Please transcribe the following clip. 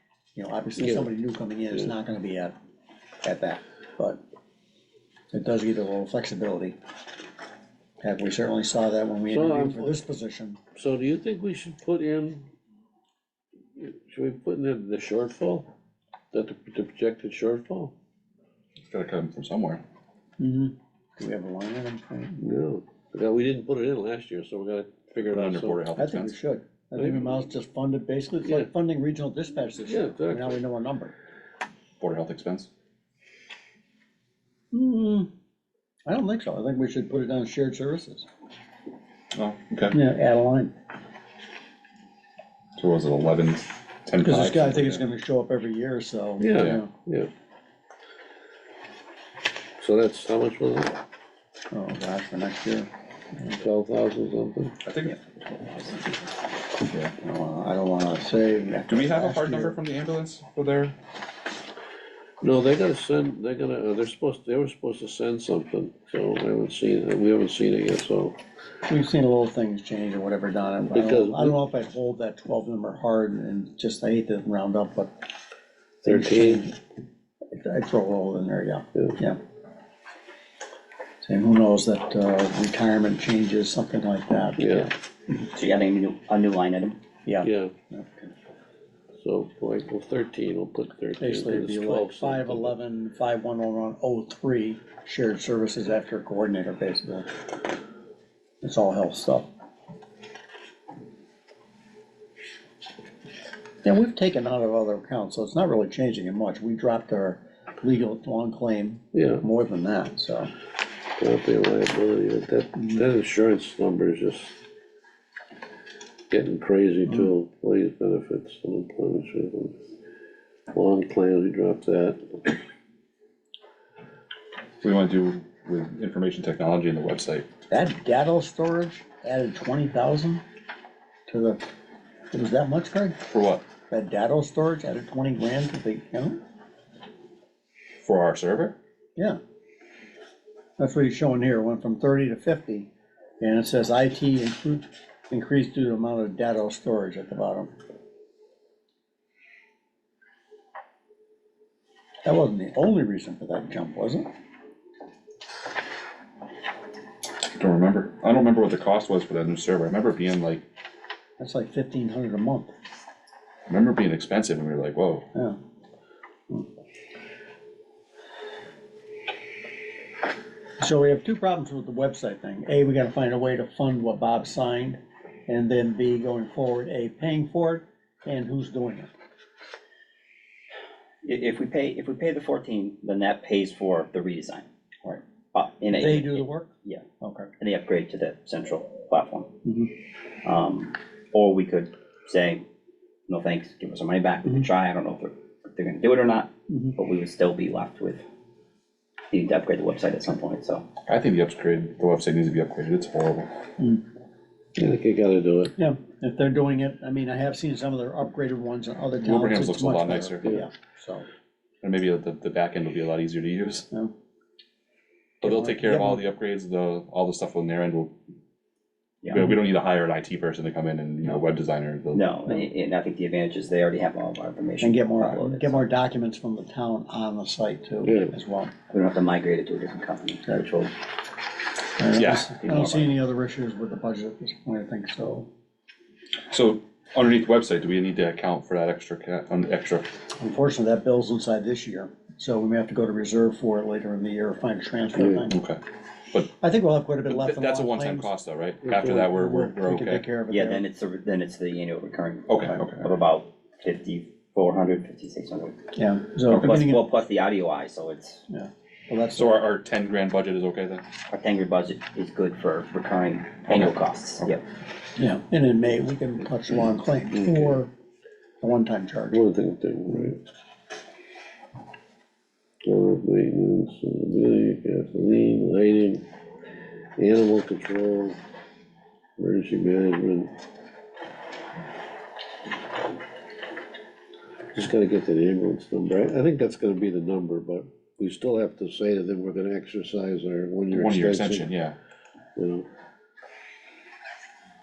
You know, obviously, Yeah. somebody new coming in is not gonna be at, at that, but it does give you a little flexibility. And we certainly saw that when we So, interviewed um, for this position. So do you think we should put in, should we put in the- the shortfall? That the, the projected shortfall? It's gotta come from somewhere. Do we have a line item? No, no, we didn't put it in last year, so we gotta figure it out. Under some- Board of Health I think we expense. should. I think we might as well just fund it, basically, it's like Yeah. funding regional dispatch this Yeah, year. Now exactly. we know our number. Board of Health expense. Hmm, I don't think so. I think we should put it on shared services. Oh, okay. Yeah, add a line. So what was it eleven, ten? Because this five, guy, I something think it's like gonna show up every year, so. Yeah. you know. Yeah. So that's, how much was it? Oh, gosh, for next year. Twelve thousand something? that. I think. Yeah. I don't wanna- I don't wanna say. Do we have a last year. hard number from the ambulance for their? No, they gotta send, they're gonna, uh, they're supposed, they were supposed to send something, so I haven't seen, it. we haven't seen it yet, so. We've seen a little things change or whatever, Donna. but I Because- don't I don't know if I'd hold that twelve number hard and just, I hate to round up, but. things Thirteen. change. I'd throw a little in there, yeah, Yeah. yeah. And who knows that uh, retirement changes, something like that. Yeah, So you have a new, a new line item? Yeah. yeah, Okay. so like, well, thirteen, we'll put thirteen. Basically, it'd be it's like 12 something. five eleven, five one oh one oh three, shared services after coordinator, basically. It's all health stuff. And we've taken out of other accounts, so it's not really changing it much. We dropped our legal long claim Yeah, more than that, so. property liability, but that, that insurance number is just getting crazy too, employees benefits, unemployment, insurance. long claims, we dropped that. We wanna do with information technology and the website. That data storage added twenty thousand to the, it was that much, Craig? For what? That data storage added twenty grand to the account? For our server? Yeah. That's what he's showing here, went from thirty to fifty, and it says IT increased, increased due to amount of data storage at the bottom. That wasn't the only reason for that jump, was it? Don't remember. I don't remember what the cost was for that new server. I remember it being like, That's like fifteen hundred a month, I remember it being expensive and we were like, whoa. yeah. So we have two problems with the website thing. A, we gotta find a way to fund what Bob signed, and then B, going forward, A, paying for it, and who's doing it. I- If we pay, if we pay the fourteen, then that pays for the redesign. Right. Uh, in a- They do the work? Yeah, Okay. and the upgrade to the central platform. Mhm. Um, or we could say, no thanks, give us our money back, we Mm-hmm. can try, I don't know if they're, if they're gonna do it or not, Mhm. but we would still be left with needing to upgrade the website at some point, so. I think the upgrade, the website needs to be upgraded. It's horrible. I think you gotta do it, Yeah, if they're doing it, I mean, I have seen some of their upgraded ones in other towns. Wilbraham's it's looks a much lot better. nicer. Yeah, so, And maybe the, the back end will be a lot easier to use. yeah. But they'll take care of all the Yeah. upgrades, the, all the stuff on their end will, Yeah. we we don't need to hire an IT person to come in and, you know, web designer. they'll- No, and, and I think the advantage is they already have all of our information. And get more, uploaded, get so more documents from the town on the site too, Yeah. as well. We don't have to migrate it to a different company, which will I don't- Yeah. I don't see any other issues with the budget at this point, I think so. So underneath the website, do we need to account for that extra, ca- um, extra? Unfortunately, that bill's inside this year, so we may have to go to reserve for it later in the year, or find a transfer Yeah. thing. Okay. I think we'll have quite a bit left. But in That's a law one-time claims. cost though, right? Yeah, After that, we're, we're, we're We can take okay. care of it. Yeah, there. then it's, the- then it's the annual recurring. Okay, Of okay. about fifty-four hundred, fifty-six hundred. Yeah, so Plus, beginning, of- well, plus the audio eye, so it's, well, that's, So our, our ten grand budget is okay then? our Tangri budget is good for recurring annual costs, yep. yeah, and in May, we can touch law and Mm-hmm. claim for a one-time charge. one thing, thing, right? Current maintenance, uh, building, gasoline, lighting, animal control, emergency management. Just gotta get to the ambulance number, I, I think that's gonna be the number, but we still have to say that we're gonna exercise our one-year One-year extension, extension, yeah. you know?